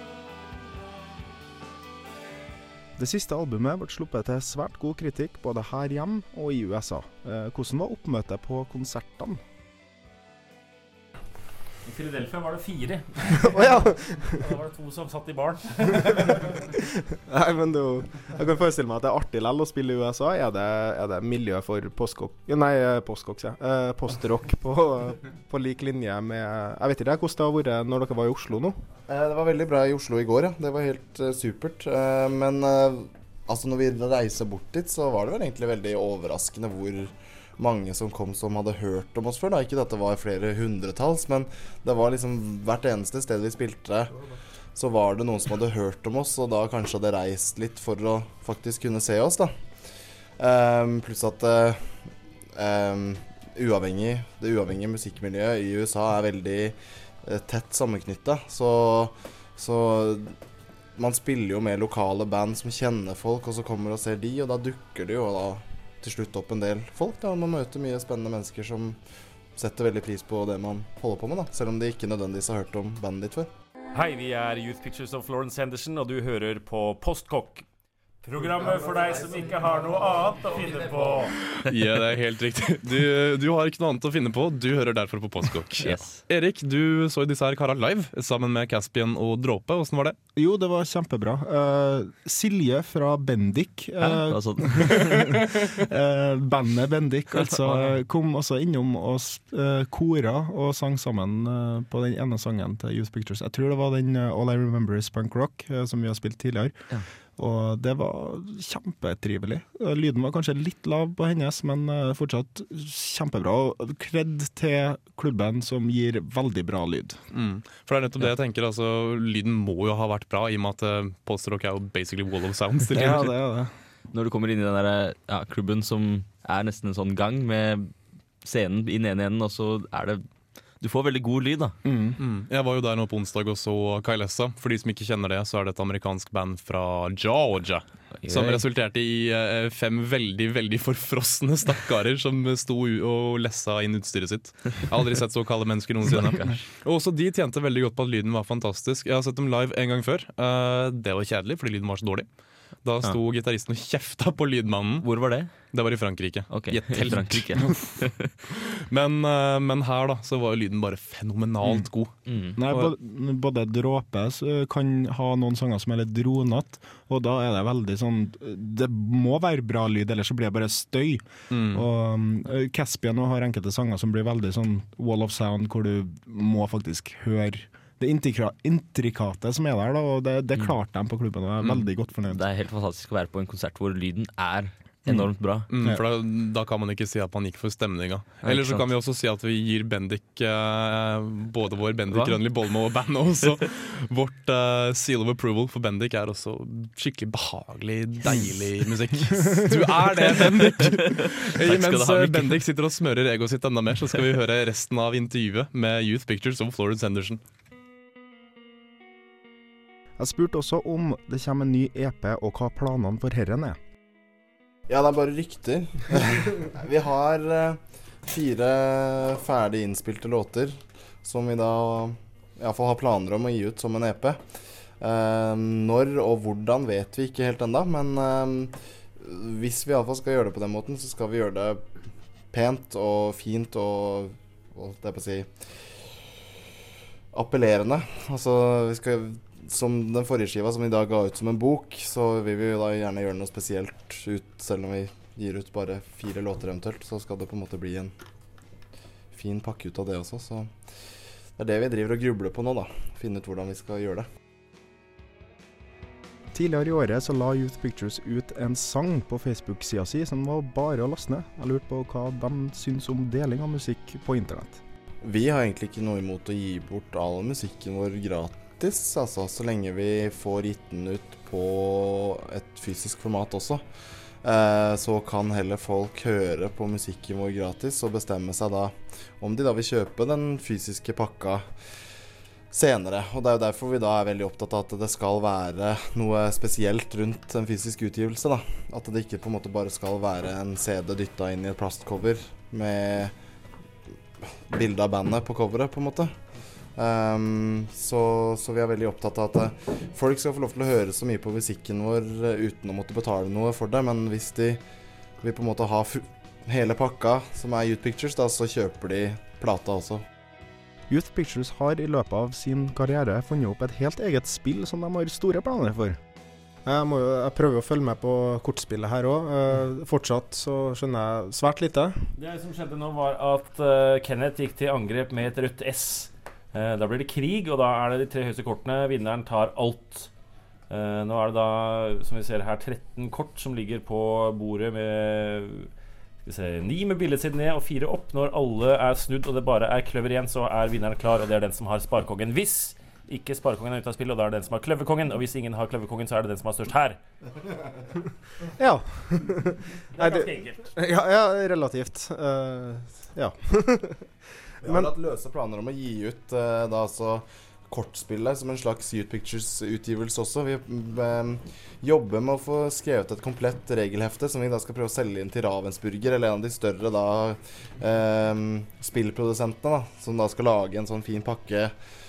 Det siste albumet ble sluppet til svært god kritikk både her hjemme og i USA. Eh, hvordan var oppmøtet på konsertene? Philadelphia var det fire. Å ja! Da var det to som satt i baren. Nei, men det er Jeg kan forestille meg at det er artig likevel å spille i USA. Er det, er det miljø for postkokk... Nei, postkoks, ja. Eh, postrock på, på lik linje med Jeg vet ikke hvordan det har vært når dere var i Oslo nå? Eh, Det var veldig bra i Oslo i går, ja. Det var helt eh, supert. Eh, men eh, altså når vi reiser bort dit, så var det vel egentlig veldig overraskende hvor mange som kom som hadde hørt om oss før. Da. Ikke at det var flere hundretalls, men det var liksom hvert eneste sted vi spilte, så var det noen som hadde hørt om oss, og da kanskje hadde reist litt for å faktisk kunne se oss, da. Um, pluss at ehm, uavhengig, det uavhengige musikkmiljøet i USA er veldig uh, tett sammenknytta. Så, så man spiller jo med lokale band som kjenner folk, og så kommer og ser de, og da dukker det jo da til slutt opp en del folk. da, Man møter mye spennende mennesker som setter veldig pris på det man holder på med, da, selv om de ikke nødvendigvis har hørt om bandet ditt før. Hei, vi er Youth Pictures of Florence Henderson, og du hører på Postkokk. Programmet for deg som ikke har noe annet å finne på. Ja, det er helt riktig. Du, du har ikke noe annet å finne på, du hører derfor på Postkokk. Yes. Erik, du så jo disse her kara live sammen med Caspian og Dråpe. Åssen var det? Jo, det var kjempebra. Uh, Silje fra Bendik, Hæ? sånn. uh, eh, bandet Bendik, altså, kom også innom og eh, kora og sang sammen eh, på den ene sangen til Youth Pictures. Jeg tror det var den eh, All I Remember Is Punk Rock, eh, som vi har spilt tidligere. Ja. Og det var kjempetrivelig. Eh, Lyden var kanskje litt lav på hennes, men eh, fortsatt kjempebra. Og kred til klubben som gir veldig bra lyd. Mm. For det er nettopp det jeg tenker. altså Lyden må jo ha vært bra, i og med at eh, er jo basically wall of sounds. til Ja, det er det. når du kommer inn i den der, ja, klubben som er nesten en sånn gang med scenen i den ene enden, og så er det Du får veldig god lyd, da. Mm. Jeg var jo der nå på onsdag og så Kailessa. For de som ikke kjenner det, så er det et amerikansk band fra Georgia. Som resulterte i eh, fem veldig veldig forfrosne stakkarer som sto og lessa inn utstyret sitt. Aldri sett så kalde mennesker noensinne. Og også de tjente veldig godt på at lyden var fantastisk. Jeg har sett dem live en gang før. Eh, Det var kjedelig, fordi lyden var så dårlig. Da sto gitaristen og kjefta på lydmannen. Hvor var det? Det var i Frankrike. Okay. I et telt. Frankrike. Men, eh, men her da, så var jo lyden bare fenomenalt god. Mm. Nei, både, både Dråpe eh, kan ha noen sanger som er litt dronete, og da er det veldig sånn Det må være bra lyd, ellers så blir det bare støy. Mm. Og Caspian har enkelte sanger som blir veldig sånn wall of sound, hvor du må faktisk høre det intrikate som er der, da, og det, det klarte de på klubben, og jeg er Mm. veldig godt fornøyd. Det er helt fantastisk å være på en konsert hvor lyden er enormt bra. Mm, for da, da kan man ikke si at man gikk for stemninga. Eller så kan vi også si at vi gir Bendik eh, både vår Bendik? Grønli Bolmo og bandet også vårt eh, seal of approval, for Bendik er også skikkelig behagelig, deilig musikk. Du er det, Bendik! Mens ha, eh, Bendik sitter og smører egoet sitt enda mer, så skal vi høre resten av intervjuet med Youth Pictures og Florence Henderson. Jeg spurte også om det kommer en ny EP, og hva planene for herren er. Ja, det er bare rykter. vi har eh, fire ferdig innspilte låter som vi da iallfall har planer om å gi ut som en EP. Uh, når og hvordan vet vi ikke helt ennå, men uh, hvis vi iallfall skal gjøre det på den måten, så skal vi gjøre det pent og fint og holdt jeg på å si appellerende. Altså vi skal som den forrige skiva som vi da ga ut som en bok, så vil vi da gjerne gjøre noe spesielt ut, selv om vi gir ut bare fire låter eventuelt. Så skal det på en måte bli en fin pakke ut av det også. Så det er det vi driver og grubler på nå, da. Finne ut hvordan vi skal gjøre det. Tidligere i året så la Youth Pictures ut en sang på Facebook-sida si som var bare å laste ned. Jeg lurte på hva de syns om deling av musikk på internett. Vi har egentlig ikke noe imot å gi bort all musikken vår gratis, altså så lenge vi får gitt den ut på et fysisk format også. Eh, så kan heller folk høre på musikken vår gratis og bestemme seg da om de da vil kjøpe den fysiske pakka senere. Og det er jo derfor vi da er veldig opptatt av at det skal være noe spesielt rundt en fysisk utgivelse. da. At det ikke på en måte bare skal være en CD dytta inn i et plastcover med bilde av bandet på coveret, på en måte. Ehm, så, så vi er veldig opptatt av at eh, folk skal få lov til å høre så mye på musikken vår eh, uten å måtte betale noe for det. Men hvis de vil på en måte ha hele pakka, som er Youth Pictures, da, så kjøper de plata også. Youth Pictures har i løpet av sin karriere funnet opp et helt eget spill som de har store planer for. Jeg, må jo, jeg prøver å følge med på kortspillet her òg. fortsatt så skjønner jeg svært lite. Det som skjedde nå, var at uh, Kenneth gikk til angrep med et rødt S. Eh, da blir det krig, og da er det de tre høyeste kortene. Vinneren tar alt. Eh, nå er det da, som vi ser her, 13 kort som ligger på bordet med skal vi se, 9 med billedsiden ned og 4 opp. Når alle er snudd og det bare er kløver igjen, så er vinneren klar, og det er den som har sparekongen. Hvis ikke sparekongen er ute av spillet, og da er det den som har kløverkongen. Og hvis ingen har kløverkongen, så er det den som har størst her. Ja. Det er ganske enkelt. ja, ja relativt. Uh, ja. Vi har hatt løse planer om å gi ut uh, da altså kortspillet som en slags Youth Pictures-utgivelse også. Vi eh, jobber med å få skrevet et komplett regelhefte som vi da skal prøve å selge inn til Ravensburger, eller en av de større da eh, spillprodusentene, da, som da skal lage en sånn fin pakke